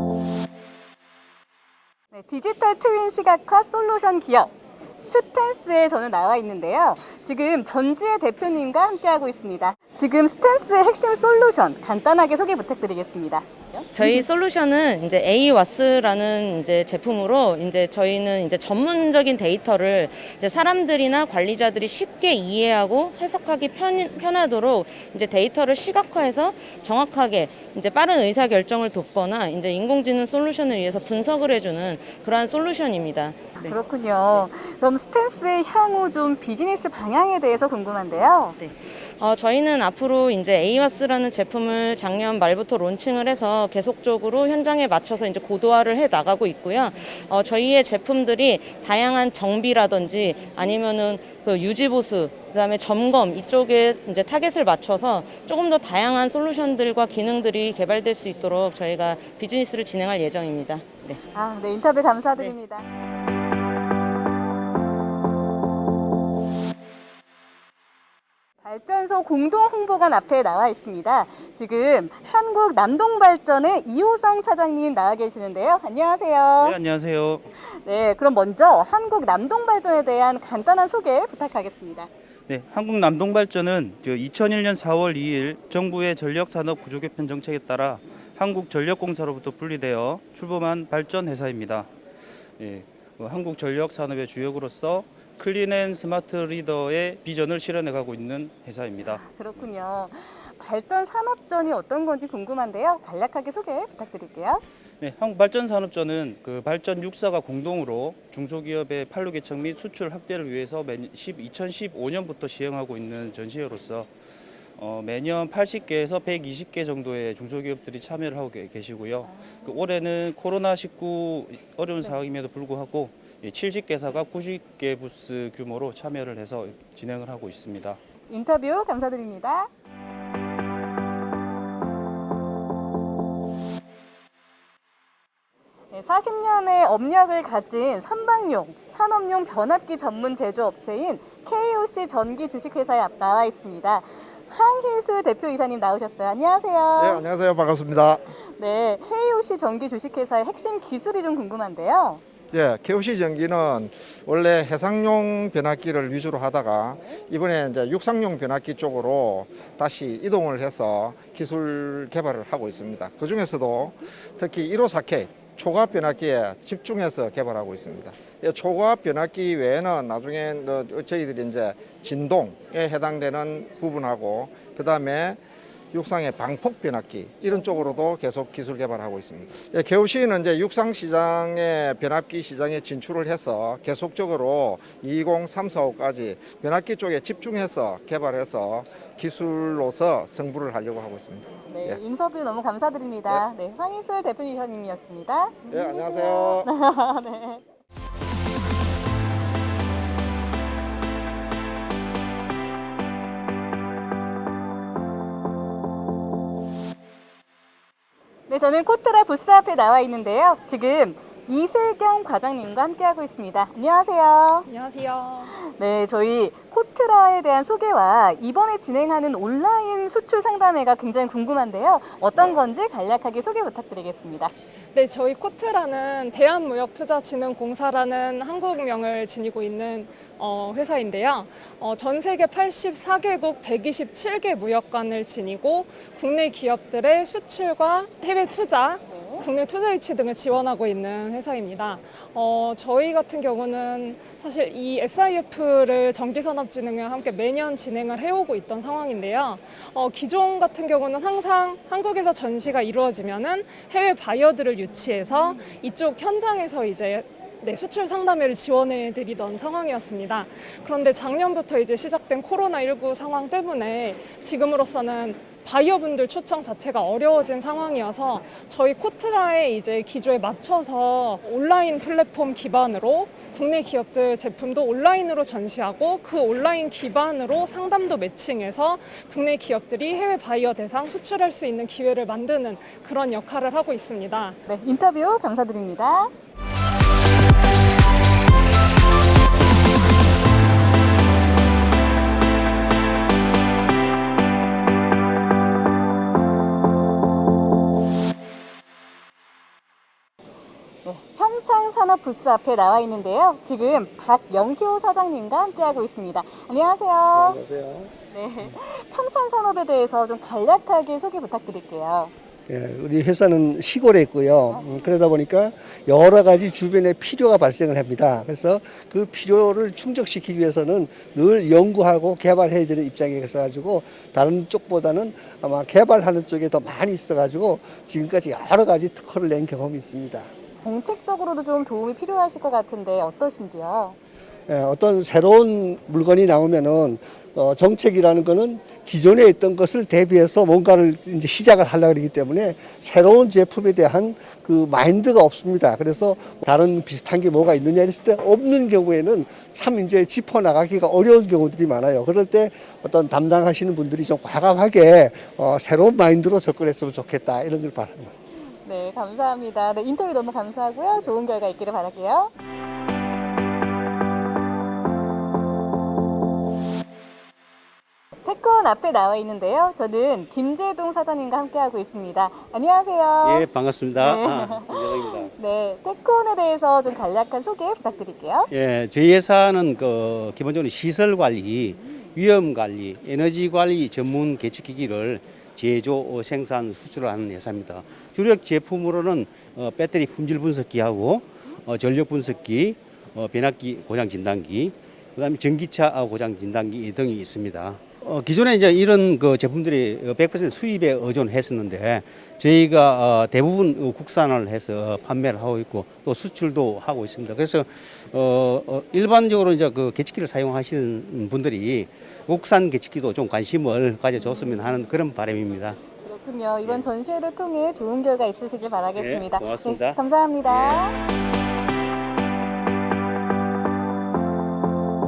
네, 디지털 트윈 시각화 솔루션 기업 스탠스에 저는 나와 있는데요. 지금 전지혜 대표님과 함께하고 있습니다. 지금 스탠스의 핵심 솔루션 간단하게 소개 부탁드리겠습니다. 저희 솔루션은 이제 AWAS라는 이제 제품으로 이제 저희는 이제 전문적인 데이터를 이제 사람들이나 관리자들이 쉽게 이해하고 해석하기 편, 편하도록 이제 데이터를 시각화해서 정확하게 이제 빠른 의사 결정을 돕거나 이제 인공지능 솔루션을 위해서 분석을 해주는 그러한 솔루션입니다. 네. 그렇군요. 그럼 스탠스의 향후 좀 비즈니스 방향에 대해서 궁금한데요. 어, 저희는 앞으로 이제 에이와스라는 제품을 작년 말부터 론칭을 해서 계속적으로 현장에 맞춰서 이제 고도화를 해 나가고 있고요. 어, 저희의 제품들이 다양한 정비라든지 아니면은 그 유지 보수, 그다음에 점검 이쪽에 이제 타겟을 맞춰서 조금 더 다양한 솔루션들과 기능들이 개발될 수 있도록 저희가 비즈니스를 진행할 예정입니다. 네. 아, 네, 인터뷰 감사드립니다. 발전소 공동 홍보관 앞에 나와 있습니다. 지금 한국 남동발전의 이호성 차장님 나와 계시는데요. 안녕하세요. 네, 안녕하세요. 네, 그럼 먼저 한국 남동발전에 대한 간단한 소개 부탁하겠습니다. 네, 한국 남동발전은 2001년 4월 2일 정부의 전력산업 구조개편 정책에 따라 한국전력공사로부터 분리되어 출범한 발전 회사입니다. 예, 어, 한국전력산업의 주역으로서 클린앤 스마트 리더의 비전을 실현해 가고 있는 회사입니다. 그렇군요. 발전 산업전이 어떤 건지 궁금한데요. 간략하게 소개 부탁드릴게요. 네, 한국발전산업전은 그 발전 6사가 공동으로 중소기업의 판로 개척 및 수출 확대를 위해서 매, 10, 2015년부터 시행하고 있는 전시회로서 어, 매년 80개에서 120개 정도의 중소기업들이 참여를 하고 계- 계시고요. 그 올해는 코로나19 어려운 상황임에도 불구하고 70개사가 90개 부스 규모로 참여를 해서 진행을 하고 있습니다. 인터뷰 감사드립니다. 네, 40년의 업력을 가진 선박용, 산업용 변압기 전문 제조업체인 KOC 전기 주식회사에 앞 나와 있습니다. 한희수 대표이사님 나오셨어요. 안녕하세요. 네, 안녕하세요. 반갑습니다. 네, KOC 전기 주식회사의 핵심 기술이 좀 궁금한데요. 예, KOC 전기는 원래 해상용 변압기를 위주로 하다가 이번에 이제 육상용 변압기 쪽으로 다시 이동을 해서 기술 개발을 하고 있습니다. 그 중에서도 특히 154K 초과압 변압기에 집중해서 개발하고 있습니다. 이 초과압 변압기 외에는 나중에 어, 저희들이 이제 진동에 해당되는 부분하고 그 다음에 육상의 방폭 변압기 이런 쪽으로도 계속 기술 개발하고 있습니다. 예, 개우시는 이제 육상 시장의 변압기 시장에 진출을 해서 계속적으로 2034호까지 변압기 쪽에 집중해서 개발해서 기술로서 승부를 하려고 하고 있습니다. 네, 예. 인터뷰 너무 감사드립니다. 네, 황희술 대표이사님이었습니다. 예, 안녕하세요. 네. 네, 저는 코트라 부스 앞에 나와 있는데요. 지금 이세경 과장님과 함께하고 있습니다. 안녕하세요. 안녕하세요. 네, 저희 코트라에 대한 소개와 이번에 진행하는 온라인 수출 상담회가 굉장히 궁금한데요. 어떤 건지 간략하게 소개 부탁드리겠습니다. 네, 저희 코트라는 대한무역투자진흥공사라는 한국명을 지니고 있는 어, 회사인데요. 어, 전 세계 84개국 127개 무역관을 지니고 국내 기업들의 수출과 해외 투자, 국내 투자 유치 등을 지원하고 있는 회사입니다. 어, 저희 같은 경우는 사실 이 SIF를 전기산업진흥회와 함께 매년 진행을 해오고 있던 상황인데요. 어, 기존 같은 경우는 항상 한국에서 전시가 이루어지면은 해외 바이어들을 유치해서 이쪽 현장에서 이제 네, 수출 상담회를 지원해 드리던 상황이었습니다. 그런데 작년부터 이제 시작된 코로나19 상황 때문에 지금으로서는 바이어분들 초청 자체가 어려워진 상황이어서 저희 코트라의 이제 기조에 맞춰서 온라인 플랫폼 기반으로 국내 기업들 제품도 온라인으로 전시하고 그 온라인 기반으로 상담도 매칭해서 국내 기업들이 해외 바이어 대상 수출할 수 있는 기회를 만드는 그런 역할을 하고 있습니다. 네, 인터뷰 감사드립니다. 네, 평창산업 부스 앞에 나와 있는데요. 지금 박영효 사장님과 함께하고 있습니다. 안녕하세요. 안녕하세요. 네, 평창산업에 대해서 좀 간략하게 소개 부탁드릴게요. 예, 우리 회사는 시골에 있고요. 음, 그러다 보니까 여러 가지 주변에 필요가 발생을 합니다. 그래서 그 필요를 충족시키기 위해서는 늘 연구하고 개발해야 되는 입장에 있어가지고 다른 쪽보다는 아마 개발하는 쪽에 더 많이 있어가지고 지금까지 여러 가지 특허를 낸 경험이 있습니다. 정책적으로도 좀 도움이 필요하실 것 같은데 어떠신지요? 예, 어떤 새로운 물건이 나오면은 어, 정책이라는 거는 기존에 있던 것을 대비해서 뭔가를 이제 시작을 하려고 그러기 때문에 새로운 제품에 대한 그 마인드가 없습니다. 그래서 다른 비슷한 게 뭐가 있느냐 했을 때 없는 경우에는 참 이제 짚어 나가기가 어려운 경우들이 많아요. 그럴 때 어떤 담당하시는 분들이 좀 과감하게 어, 새로운 마인드로 접근했으면 좋겠다 이런 걸 바랍니다. 네, 감사합니다. 네, 인터뷰 너무 감사하고요. 좋은 결과 있기를 바랄게요. 테크원 앞에 나와 있는데요. 저는 김재동 사장님과 함께하고 있습니다. 안녕하세요. 예, 반갑습니다. 네. 아, 이정입니다. 네, 대해서 좀 간략한 소개 부탁드릴게요. 예, 저희 회사는 그 기본적으로 시설 관리, 위험 관리, 에너지 관리 전문 계측기기를 제조, 생산, 수출하는 회사입니다. 주력 제품으로는 어, 배터리 품질 분석기하고 어, 전력 분석기, 어, 변압기 고장 진단기, 그다음에 전기차 고장 진단기 등이 있습니다. 어, 기존에 이제 이런 그 제품들이 100% 수입에 의존했었는데 저희가 어, 대부분 어, 국산을 해서 판매를 하고 있고 또 수출도 하고 있습니다. 그래서 어, 어, 일반적으로 이제 그 계측기를 사용하시는 분들이 국산 계측기도 좀 관심을 가져줬으면 하는 그런 바람입니다. 그렇군요. 이번 전시회를 통해 좋은 결과 있으시길 바라겠습니다. 네, 고맙습니다. 네, 감사합니다. 엑